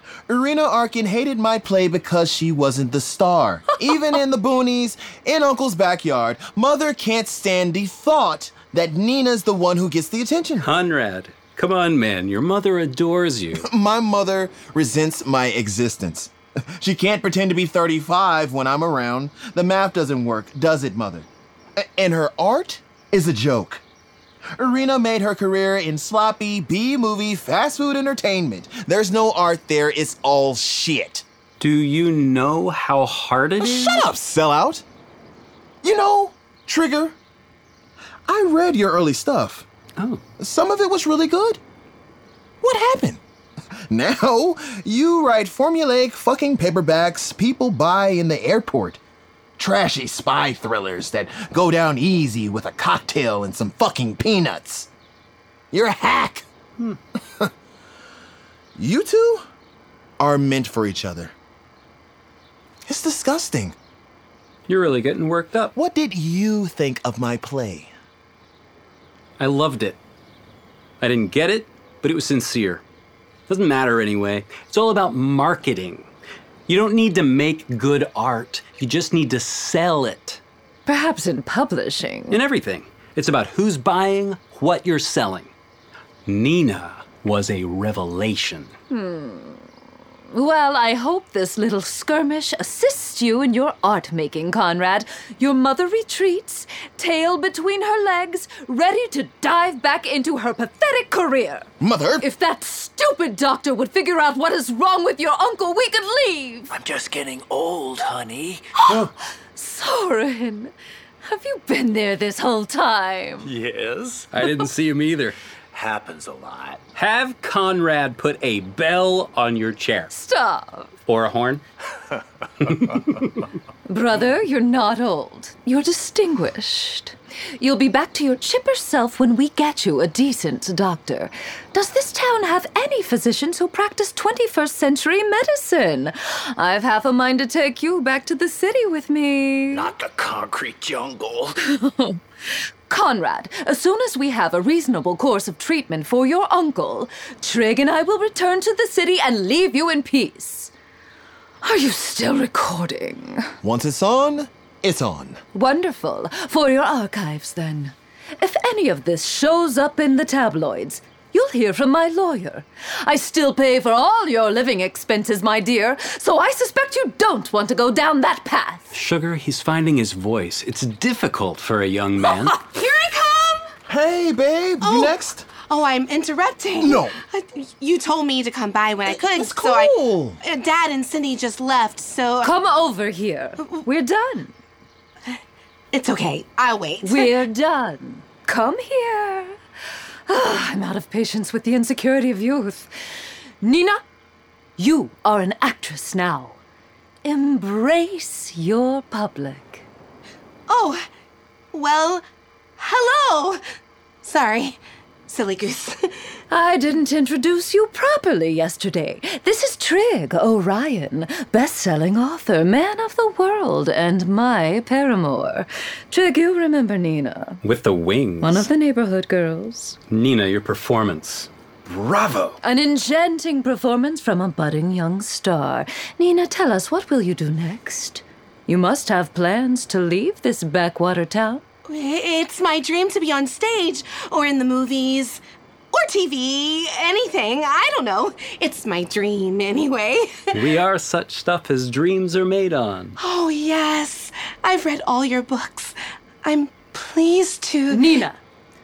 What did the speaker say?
Irina Arkin hated my play because she wasn't the star. Even in the boonies, in Uncle's backyard, Mother can't stand the thought that Nina's the one who gets the attention. Conrad, come on, man. Your mother adores you. My mother resents my existence. She can't pretend to be 35 when I'm around. The math doesn't work, does it, Mother? A- And her art is a joke. Irina made her career in sloppy B movie fast food entertainment. There's no art there, it's all shit. Do you know how hard it is? Shut up, sellout! You know, Trigger, I read your early stuff. Oh. Some of it was really good. What happened? Now you write formulaic fucking paperbacks people buy in the airport. Trashy spy thrillers that go down easy with a cocktail and some fucking peanuts. You're a hack. Hmm. you two are meant for each other. It's disgusting. You're really getting worked up. What did you think of my play? I loved it. I didn't get it, but it was sincere. Doesn't matter anyway. It's all about marketing. You don't need to make good art, you just need to sell it Perhaps in publishing. in everything. It's about who's buying, what you're selling. Nina was a revelation. Hmm. Well, I hope this little skirmish assists you in your art making, Conrad. Your mother retreats, tail between her legs, ready to dive back into her pathetic career. Mother, If that stupid doctor would figure out what is wrong with your uncle, we could leave. I'm just getting old, honey. Oh, Soren, have you been there this whole time? Yes. I didn't see him either. happens a lot. Have Conrad put a bell on your chair Stop. or a horn. Brother, you're not old. You're distinguished. You'll be back to your chipper self when we get you a decent doctor. Does this town have any physicians who practice 21st century medicine? I've half a mind to take you back to the city with me. Not the concrete jungle. Conrad, as soon as we have a reasonable course of treatment for your uncle, Trig and I will return to the city and leave you in peace. Are you still recording? Once it's on, it's on. Wonderful. For your archives, then. If any of this shows up in the tabloids, you'll hear from my lawyer. I still pay for all your living expenses, my dear, so I suspect you don't want to go down that path. Sugar, he's finding his voice. It's difficult for a young man. Here I come! Hey, babe, you next? Oh, I'm interrupting. No. I- You told me to come by when I could, it's so I. cool. Uh, Dad and Cindy just left, so Uh, Come over here. We're done. it's okay. I'll wait. We're done. Come here. Ah, I'm out of patience with the insecurity of youth. Nina, you are an actress now. Embrace your public. oh, well, hello. Sorry, silly goose. I didn't introduce you properly yesterday. This is Trig Orion, best-selling author, man of the world, and my paramour. Trig, you remember Nina, With the wings. one of the neighborhood girls. Nina, your performance. Bravo. An enchanting performance from a budding young star. Nina, tell us, what will you do next? You must have plans to leave this backwater town. it's my dream to be on stage or in the movies. Or TV, anything. I don't know. It's my dream anyway. we are such stuff as dreams are made on. oh, yes. I've read all your books. I'm pleased to. Nina.